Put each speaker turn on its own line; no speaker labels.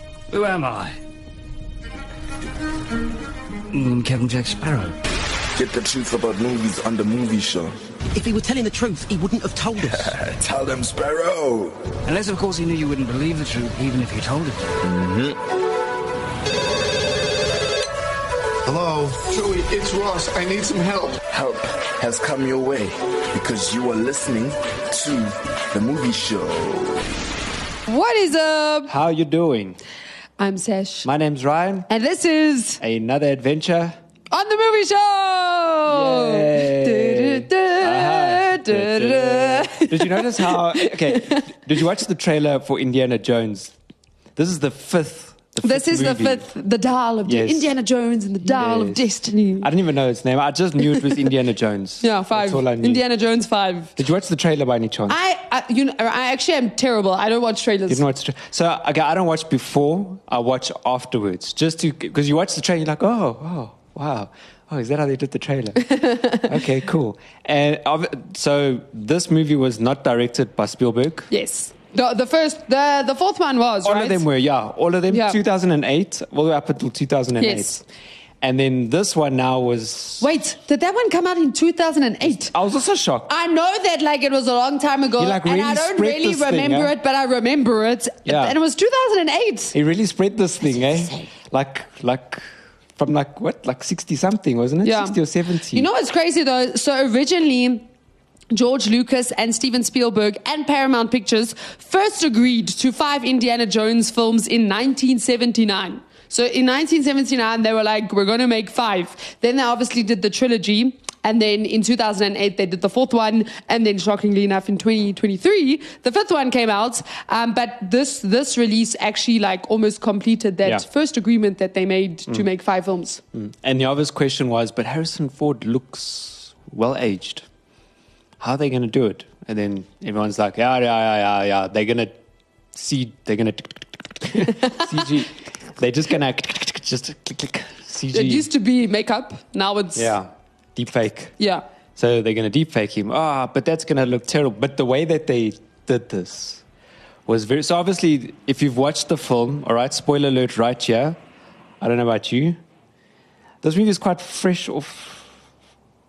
Who am I? I'm Captain Mm, Jack Sparrow.
Get the truth about movies on the movie show.
If he were telling the truth, he wouldn't have told us.
Tell them, Sparrow.
Unless, of course, he knew you wouldn't believe the truth, even if you told it.
Hello? Joey, it's Ross. I need some help.
Help has come your way because you are listening to the movie show.
What is up?
How you doing?
I'm Sesh.
My name's Ryan.
and this is
Another adventure.
On the Movie Show!
Yay.
Oh, Du-du-du,
Uh-huh.
du-du-du.
Did you notice how? Okay, did you watch the trailer for Indiana Jones? This is the fifth. The
This
fifth
is the
movie.
fifth, the Dial of
Yes.
Indiana Jones and the Dial of
Yes.
Destiny.
I didn't even know its name. I just knew it was Indiana Jones.
Yeah, five.
That's all I knew.
Indiana Jones five.
Did you watch the trailer by any chance?
I, I, you know, I actually am terrible. I don't watch trailers.
You didn't watch the tra- so okay, I don't watch before. I watch afterwards, just to because you watch the trailer, you're like, oh, oh, wow, oh, is that how they did the trailer? okay, cool. And of- so this movie was not directed by Spielberg.
yes, the, the first, the the fourth one was
All
right?
of them were, yeah, all of them.
Yeah.
2008, all the way up until 2008.
Yes.
And then this one now was.
Wait, did that one come out in two thousand and eight?
I was also shocked.
I know that like it was a long time ago,
You, like,
and I
really
don't
spread
really
this thing,
remember
huh?
it, but I remember it.
Yeah.
And it was 2008.
He really spread this thing, eh?
insane.
Like, like, from like what, like 60 something, wasn't it? 60 or 70.
You know what's crazy though? So originally, George Lucas and Steven Spielberg and Paramount Pictures first agreed to five Indiana Jones films in 1979. So in 1979, they were like, we're going to make five. Then they obviously did the trilogy. And then in 2008, they did the fourth one. And then shockingly enough, in 2023, the fifth one came out. Um, but this, this release actually like almost completed that
Yeah. Mm.
first agreement that they made to make five films.
And the obvious question was, but Harrison Ford looks well aged. How are they going to do it? And then everyone's like, yeah, yeah, yeah, yeah, yeah. They're going to see, they're going to CG. They're just going to just click, click,
It
CG.
used to be makeup. Now it's
Yeah, deep fake.
yeah.
So they're going to deep fake him. Ah, but that's going to look terrible. But the way that they did this was very. So obviously, if you've watched the film, all right, spoiler alert right here. I don't know about you. This movie is quite fresh off,